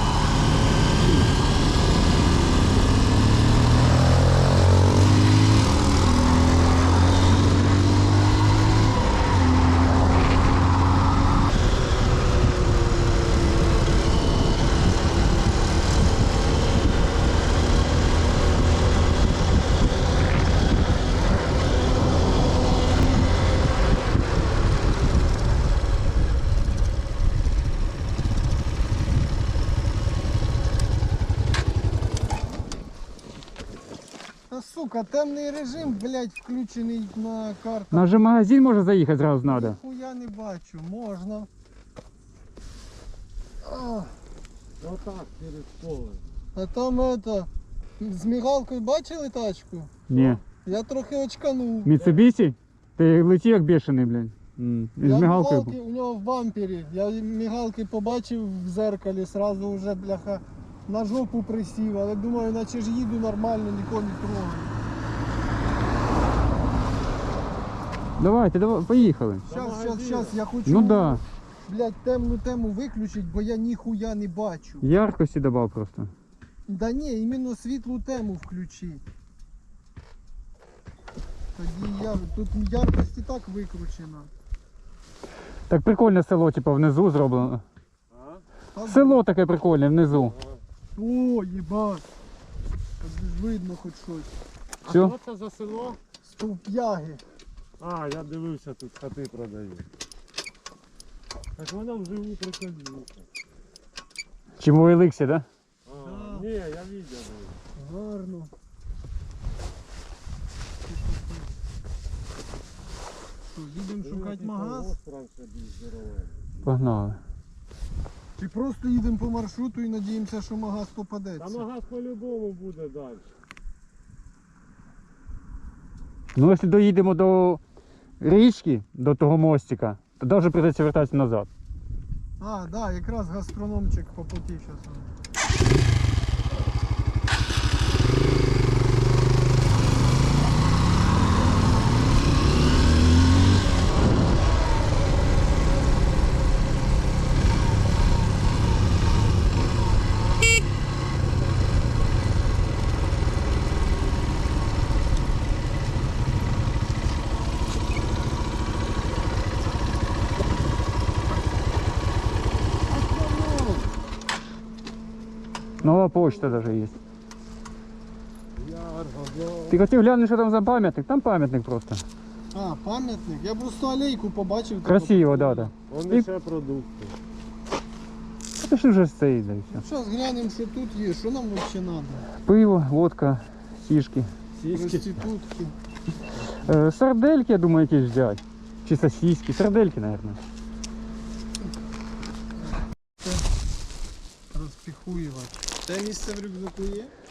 Та сука, темний режим, блядь, включений на карту. Нас же в магазин може заїхати зразу треба. Ніхуя не бачу, можна. А, Отак через поле. а там это, з мігалкою бачили тачку? Ні. Я трохи очканув. Міцубісі? Ти летів як бешений, блядь. М, І з Я мигалкою. мігалки у нього в бампері. Я мігалки побачив в зеркалі, сразу вже бляха на жопу присів, але думаю, наче ж їду нормально, нікого не трогаю. Давайте, давай, поїхали. Щас, щас, щас, я хочу, Ну да. блядь, темну тему виключити, бо я ніхуя не бачу. Яркості додав просто. Да ні, іменно світлу тему включи. Тоді я тут яркость і так викручена. Так прикольне село, типу, внизу зроблено. Та- Село таке прикольне внизу. О, їбать. Ж видно хоч щось. А що це за село? Стовп'яги. А, я дивився, тут хати продають. Так вона вживу прикольніше. Чим у Еликсі, да? А, ні, я відео. Гарно. Що, їдемо шукати магаз? Погнали. Чи просто їдемо по маршруту і надіємося, що магаз Та попадеться? магаз по-любому буде далі. Ну, якщо доїдемо до річки, до того мостика, то вже прийдеться вертатися назад. А, так, да, якраз гастрономчик по путі зараз. Новая почта даже есть. Ти хотів глянути, что там за пам'ятник? Там пам'ятник просто. А, пам'ятник. Я просто алейку побачив. Красиво, да, да. Он І- несе продукти. Та Ти ж вже да і все. Сейчас глянем, что тут есть, что нам вообще надо. Пиво, водка, сишки. Сіськи. Проститутки. Э, сардельки, я думаю, якісь взять. Чисто сосиски. Сардельки, мабуть. Розпіхуєвати. Те місце в рюкзаку є?